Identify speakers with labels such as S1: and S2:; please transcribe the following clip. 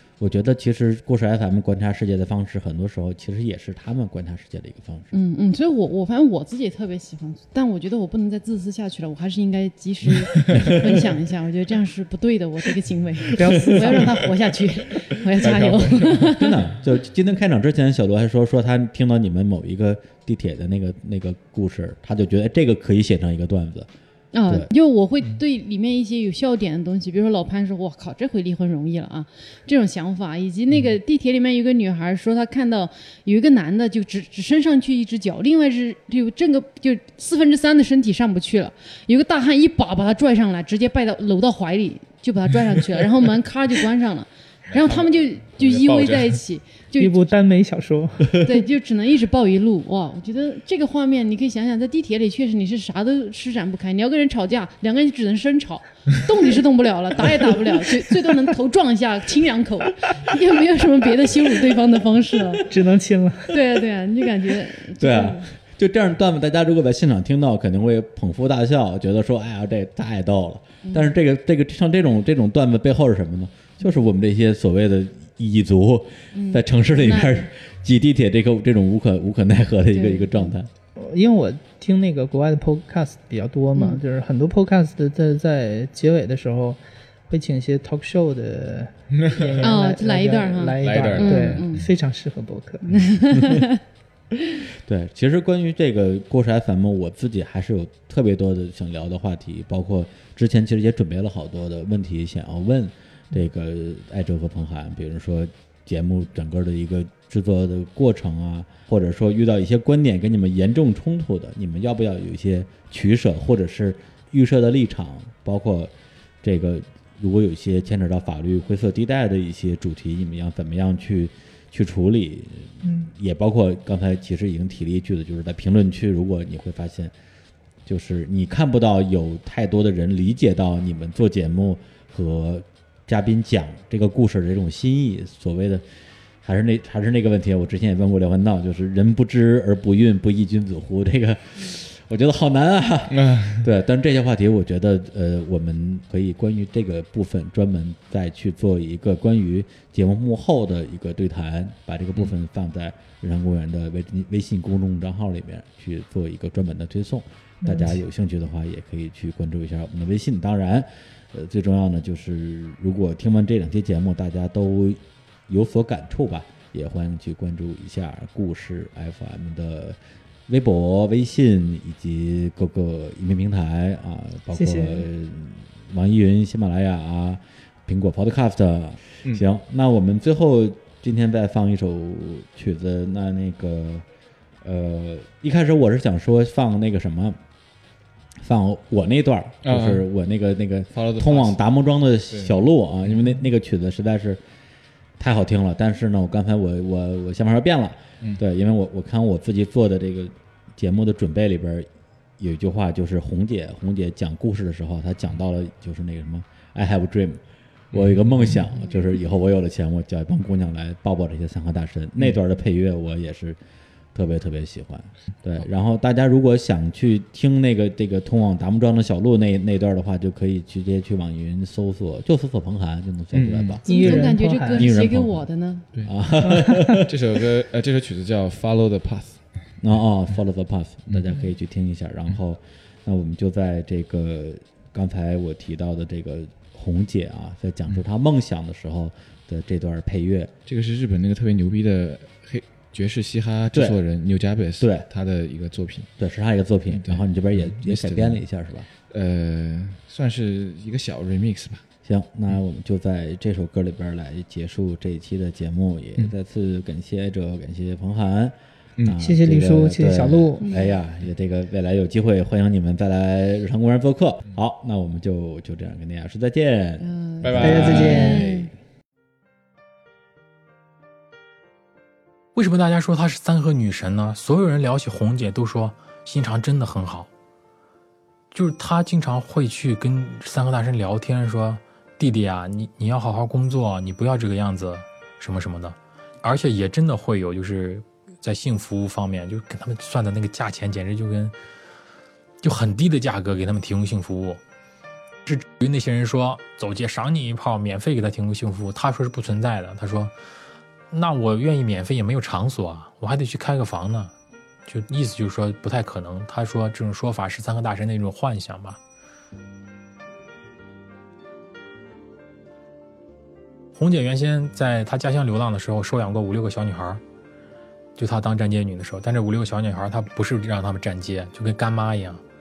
S1: 我觉得其实故事 FM 观察世界的方式，很多时候其实也是他们观察世界的一个方式。
S2: 嗯嗯，所以我我反正我自己也特别喜欢，但我觉得我不能再自私下去了，我还是应该及 时分享一下。我觉得这样是不对的，我这个行为，我要让他活下去，我要加油。
S1: 真的，就今天开场之前，小罗还说说他听到你们某一个地铁的那个那个故事，他就觉得哎这个可以写成一个段子。
S2: 啊
S1: 对，
S2: 因为我会对里面一些有笑点的东西，比如说老潘说：“我靠，这回离婚容易了啊！”这种想法，以及那个地铁里面有个女孩说，她看到有一个男的就只只伸上去一只脚，另外是就整个就四分之三的身体上不去了，有个大汉一把把他拽上来，直接抱到搂到怀里，就把他拽上去了，然后门咔就关上了，然后他们就就依偎在一起，就
S3: 一部耽美小说，
S2: 对，就只能一直抱一路哇！我觉得这个画面，你可以想想，在地铁里确实你是啥都施展不开，你要跟人吵架，两个人只能生吵，动你是动不了了，打也打不了，最最多能头撞一下，亲两口， 也没有什么别的羞辱对方的方式了。
S3: 只能亲了。
S2: 对啊，对啊，你就感觉
S1: 对啊，就这样的段子，大家如果在现场听到，肯定会捧腹大笑，觉得说哎呀这太逗了。但是这个这个像这种这种段子背后是什么呢？就是我们这些所谓的蚁族在城市里边挤地铁这个这种无可无可奈何的一个
S2: 对
S1: 一个状态。
S3: 呃因为我听那个国外的 podcast 比较多嘛，
S2: 嗯
S3: 就是很多 podcast 在在结尾的时候会请一些 talk show 的演员来、
S2: 哦来一段儿哈
S3: 来一
S4: 来一
S3: 段儿，
S4: 段儿
S3: 对，
S2: 嗯嗯
S3: 非常适合播客。
S1: 对，其实关于这个故事 FM，我自己还是有特别多的想聊的话题，包括之前其实也准备了好多的问题想要问这个艾哲和彭涵，比如说节目整个的一个制作的过程啊，或者说遇到一些观点跟你们严重冲突的，你们要不要有一些取舍，或者是预设的立场，包括这个如果有一些牵扯到法律灰色地带的一些主题，你们要怎么样去去处理？
S3: 嗯，
S1: 也包括刚才其实已经提了一句的，就是在评论区，如果你会发现，就是你看不到有太多的人理解到你们做节目和嘉宾讲这个故事的这种心意，所谓的。还是那还是那个问题，我之前也问过梁文道，就是“人不知而不愠，不亦君子乎”这个，我觉得好难啊。 对，但这些话题，我觉得呃，我们可以关于这个部分专门再去做一个关于节目幕后的一个对谈，把这个部分放在日常公园的微微信公众账号里面去做一个专门的推送。大家有兴趣的话，也可以去关注一下我们的微信。当然，呃，最重要呢，就是如果听完这两期节目，大家都有所感触吧，也欢迎去关注一下故事 FM 的微博、微信以及各个音频平台啊，包
S3: 谢
S1: 括
S3: 谢
S1: 网易云、喜马拉雅、啊、苹果 Podcast。行，那我们最后今天再放一首曲子，那那个呃，一开始我是想说放那个什么。放我那段儿，
S4: 啊
S1: 就是我那个那个
S4: Follow the
S1: 通往
S4: bus
S1: 达摩庄的小路啊，因为那那个曲子实在是太好听了。但是呢，我刚才我我我想法要变了，
S4: 嗯
S1: 对，因为我我看我自己做的这个节目的准备里边儿有一句话，就是红姐红姐讲故事的时候，她讲到了就是那个什么，I have a dream。我有一个梦想，就是以后我有了钱，我叫一帮姑娘来抱抱这些三河大神。那段的配乐我也是特别特别喜欢。对，然后大家如果想去听那个这个通往达木庄的小路那那段的话，就可以直接去网易云搜索，就搜索彭涵就能搜出来吧。
S2: 总
S3: 音乐
S2: 总
S3: 人
S2: 感觉
S3: 彭
S2: 这歌
S3: 涵
S2: 是写给我的呢。
S1: 啊
S4: 这首歌呃，这首曲子叫《Follow the Path》。
S1: 哦哦，Follow the Path，大家可以去听一下。然后，那我们就在这个刚才我提到的这个红姐啊，在讲述她梦想的时候的这段配乐，
S4: 这个是日本那个特别牛逼的黑爵士嘻哈制作人牛加贝斯，
S1: 对
S4: 他的一个作品，
S1: 对，是她一个作品。
S4: 对
S1: 然后你这边也也
S4: Mr.
S1: 改编了一下，是吧？
S4: 呃，算是一个小 remix 吧。
S1: 行，那我们就在这首歌里边来结束这一期的节目，也
S3: 嗯
S1: 再次感谢艾哲，感谢彭涵，
S4: 嗯
S1: 啊
S3: 谢谢李
S1: 这个
S3: 叔谢谢
S1: 对
S3: 小鹿
S1: 哎呀，也这个未来有机会欢迎你们再来日常公园做客。好，那我们就就这样跟大家说再见，
S2: 嗯，
S4: 拜
S3: 大
S4: 拜，
S3: 家再见。
S5: 为什么大家说她是三和女神呢？所有人聊起红姐都说心肠真的很好，就是她经常会去跟三和大神聊天，说弟弟啊，你你要好好工作，你不要这个样子，什么什么的，而且也真的会有，就是在性服务方面，就给他们算的那个价钱，简直就跟就很低的价格给他们提供性服务，是至于那些人说走街赏你一炮，免费给他提供性服务，他说是不存在的。他说，那我愿意免费也没有场所啊，我还得去开个房呢。就意思就是说不太可能。他说这种说法是三个大神的一种幻想吧。红姐原先在她家乡流浪的时候，收养过五六个小女孩儿，就她当站街女的时候。但这五六个小女孩儿，她不是让她们站街，就跟干妈一样，